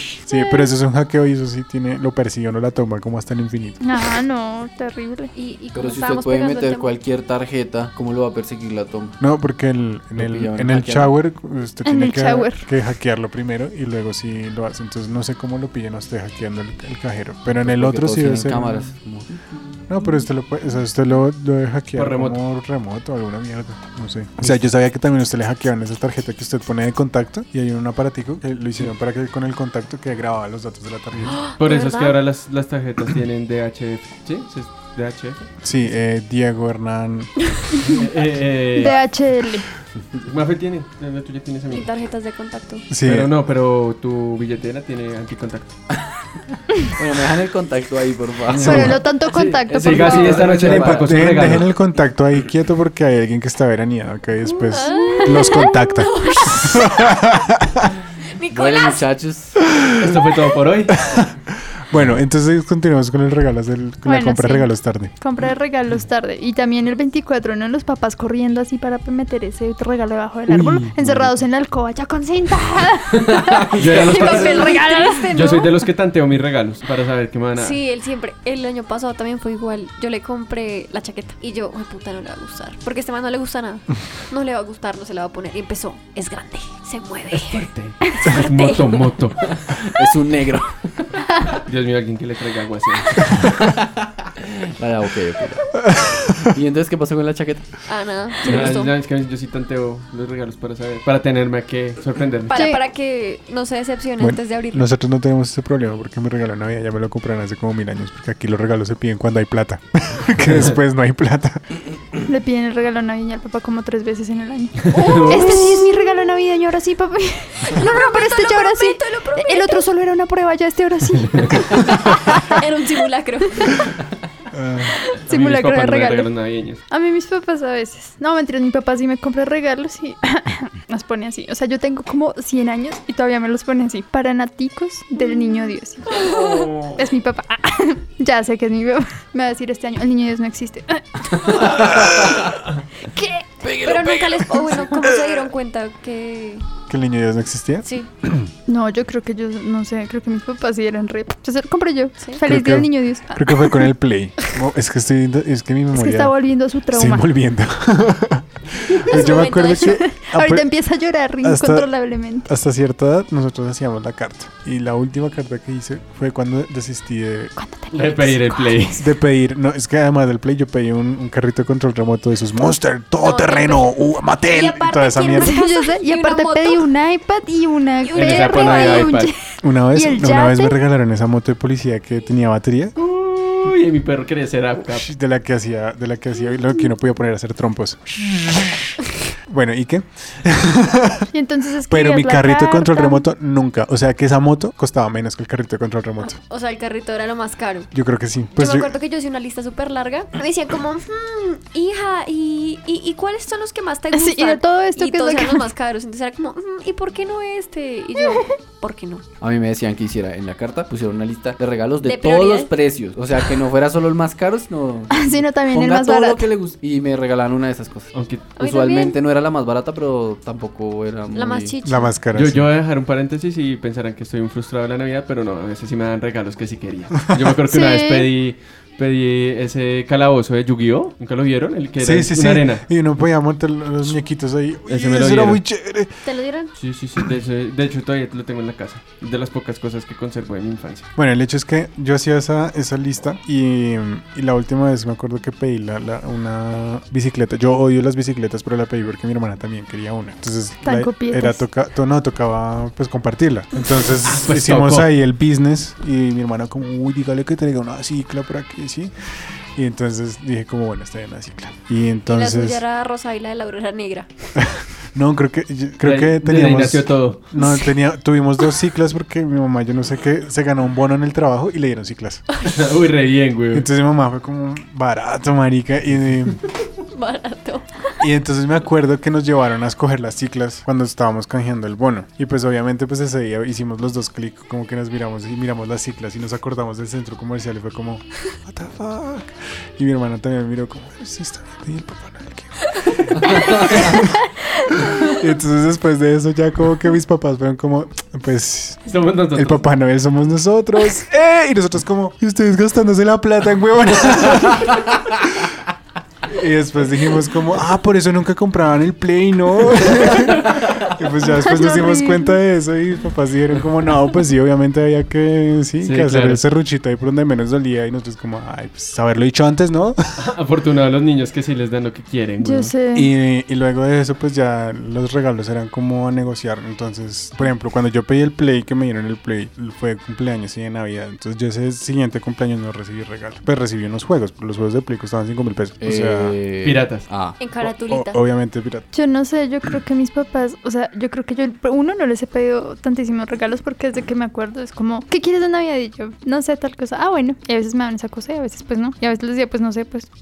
Sí, Eh. pero eso es un hackeo y eso sí tiene, lo persigue, no la toma como hasta el infinito. no, no, terrible. Y, y como Pero si usted estábamos puede pegando el meter tema- cualquier tarjeta, ¿cómo lo va a perseguir la toma? No, porque el- en Lo el, pillaron en el hackeando. shower usted En tiene el que, shower. que hackearlo primero y luego sí lo hace. Entonces no sé cómo lo pillan a usted hackeando el, el cajero. Pero en el Porque otro todos sí debe tienen ser. cámaras. como- No, pero usted lo puede, o sea, usted lo, lo debe hackear Por remoto. como remoto o alguna mierda, no sé. O sea, yo sabía que también usted le hackeaban esa tarjeta que usted pone de contacto y hay un aparatico que lo hicieron para que con el contacto que grababa los datos de la tarjeta. Por ¿De eso es que verdad? ahora las, las tarjetas tienen DHF. ¿Sí? ¿Sí es ¿DHF? Sí, eh, Diego Hernán. Eh, eh, DHL. Mafe tiene. La la tuya tiene esa Y misma. tarjetas de contacto. Sí, Pero no, pero tu billetera tiene anticontacto. Bueno, me dejan el contacto ahí, por favor. Pero no tanto contacto, Sí, por casi favor. esta noche le Dejen- empacó su Dejen, dejen regalo. el contacto ahí quieto porque hay alguien que está veraneado acá y después los contacta. Bueno, Nicolás. muchachos. Esto fue todo por hoy. Bueno, entonces continuamos con el regalos del, con la Bueno, compra de sí. regalos tarde. Compré regalos tarde. Y también el 24, ¿no? Los papás corriendo así para meter ese regalo debajo del árbol. encerrados en la alcoba, ya con cinta. Yo, era los Y que- papel regalo. este, yo soy de los que tanteo mis regalos para saber qué me van a dar. Sí, él siempre. El año pasado también fue igual. Yo le compré la chaqueta y yo, ay puta, no le va a gustar. Porque a este man no le gusta nada. No le va a gustar, no se la va a poner. Y empezó, es grande, se mueve. Es moto, moto. Es un negro. Dios mío, alguien que le traiga agua así. Vale, Ah, ok, ok. ¿Y entonces qué pasó con la chaqueta? Ah, nada, se le Ya, gustó. ya, es que yo sí tanteo los regalos para saber, para tenerme a que sorprenderme. Para, Sí. para que no se decepcione Bueno, antes de abrirlo. Nosotros no tenemos ese problema porque mi regalo de Navidad ya me lo compraron hace como mil años porque aquí los regalos se piden cuando hay plata, que después no hay plata. Le piden el regalo navideño al papá como tres veces en el año. Oh. ¡Uh! este sí es mi regalo navideño, ahora sí, papá. No, no, pero este ya ahora sí. El otro solo era una prueba, ya este ahora sí. Era un simulacro. Ah, A mí mis Simulacro de papás no me dan regalo. regalos navideños. A mí mis papás a veces. No, mentiras, mi papá sí me compra regalos y nos pone así. O sea, yo tengo como 100 años Oh. y todavía me los pone así. Para naticos del niño Dios. Es mi papá. Ya sé que es mi papá. Me va a decir este año, el niño Dios no existe. ¿Qué? Pero nunca les. Oh, bueno, ¿cómo se dieron cuenta que.? ¿Que el niño Dios no existía? Sí. No, yo creo que yo, no sé, creo que mis papás sí eran re... Yo se lo compré yo. Sí. Feliz Creo día que- del niño Dios. Ah, Creo que fue con el play. No, es que estoy. Es que mi memoria. es que está volviendo a su estoy trauma. volviendo. Pues yo me acuerdo momento que. Ahorita apre- empieza a llorar hasta- incontrolablemente. Hasta cierta edad nosotros hacíamos la carta. Y la última carta que hice fue cuando desistí de, Le pediré el play. de pedir. No, es que además del play yo pedí un, un carrito de control remoto de esos Monster, todo terreno, uh, Mattel, Y y aparte toda esa tiene mierda. Yo una casa sé, y una aparte moto. pedí un iPad y una Y un En esa perro época no había y un iPad. jet. Una vez, ¿Y el una vez me yate? regalaron esa moto de policía que tenía batería. Uy, y mi perro quería ser acá. Ush, De la que hacía, de la que hacía, lo que no podía poner a hacer trompos. Bueno, ¿y qué? Y entonces escribías Pero mi la carrito de control carta. remoto nunca. O sea que esa moto costaba menos que el carrito de control remoto. Ah. O sea, el carrito era lo más caro. Yo creo que sí. Pues yo yo- me acuerdo que yo hice una lista súper larga. Me decían como, "Hmm, hija, ¿y, y, y cuáles son los que más te Sí, gustan? y de todo esto, y ¿qué es todos lo que eran los más? más caros. Entonces era como, "Hmm, ¿y por qué no este? Y yo, ¿por qué no? A mí me decían que hiciera en la carta, pusieron una lista de regalos de, ¿De todos los prioridades? precios. O sea, que no fuera solo el más caro, sino Sino también Ah, el ponga más todo lo barato. que le guste. Y me regalaron una de esas cosas. Aunque A mí Usualmente no era la más barata, pero tampoco era muy... La más chicha. la máscara. yo, sí. yo voy a dejar un paréntesis y pensarán que estoy un frustrado de la Navidad, pero no, a veces sí me dan regalos que sí quería. Yo me acuerdo que una vez Sí. pedí, pedí ese calabozo de Yu-Gi-Oh! ¿Nunca lo vieron? El que era Sí, sí, una sí. arena. Y uno podía montar los muñequitos ahí. Uy, Ese me lo eso era dieron. muy chévere. ¿Te lo dieron? Sí, sí, sí. De, ese- de hecho, todavía lo tengo en la casa. Es de las pocas cosas que conservo de mi infancia. Bueno, el hecho es que yo hacía esa, esa lista y, y la última vez me acuerdo que pedí la, la- una bicicleta. Yo odio las bicicletas, pero la pedí porque mi hermana también quería una. Entonces, Tan la- copietas. era toca, to- no, tocaba pues compartirla. Entonces, Pues hicimos tocó. ahí el business y mi hermana como, uy, dígale que traiga una cicla por aquí, sí. Y entonces dije como, bueno, está bien la cicla. Y Y la suya entonces, era rosa y la de la aurora negra. no, creo que, yo- creo De- que de ahí teníamos... nació todo. No, tenía, tuvimos dos ciclas porque mi mamá, yo no sé qué, se ganó un bono en el trabajo y le dieron ciclas. Uy, re bien, güey. Entonces mi mamá fue como barato, marica. Y, Barato. y entonces me acuerdo que nos llevaron a escoger las ciclas cuando estábamos canjeando el bono. Y pues obviamente pues ese día hicimos los dos clics, como que nos miramos y miramos las ciclas y nos acordamos del centro comercial y fue como, what the fuck. Y mi hermana también me miró como, sí está bien, y el papá no le quiere". Y entonces después de eso ya como que mis papás fueron como, pues Somos nosotros. el Papá Noel somos nosotros. ¡Eh! Y nosotros como, y ustedes gastándose la plata en huevonas. y después dijimos como, ah, por eso nunca compraban el Play, ¿no? y pues ya después nos dimos Horrible. cuenta de eso y papás dijeron como, no, pues sí, obviamente había que, sí, Sí, que hacer claro. el serruchito ahí por donde menos dolía. Y nosotros como, ay, pues haberlo dicho antes, ¿no? Afortunado los niños que sí les dan lo que quieren, güey. Yo sé. Y, y luego de eso, pues ya los regalos eran como a negociar. Entonces, por ejemplo, cuando yo pedí el Play, que me dieron el Play, fue cumpleaños y de Navidad. Entonces, yo ese siguiente cumpleaños no recibí regalo. Pues recibí unos juegos, pero los juegos de Play costaban 5 mil pesos. O sea, Eh, Piratas. Ah. En o- caratulita. obviamente, pirata. Yo no sé, yo creo que mis papás, o sea, yo creo que yo, uno, no les he pedido tantísimos regalos porque desde que me acuerdo es como, ¿qué quieres de Navidad? Y yo, no sé, tal cosa. Ah, bueno. Y a veces me dan esa cosa y a veces pues no. Y a veces les digo, pues no sé, pues.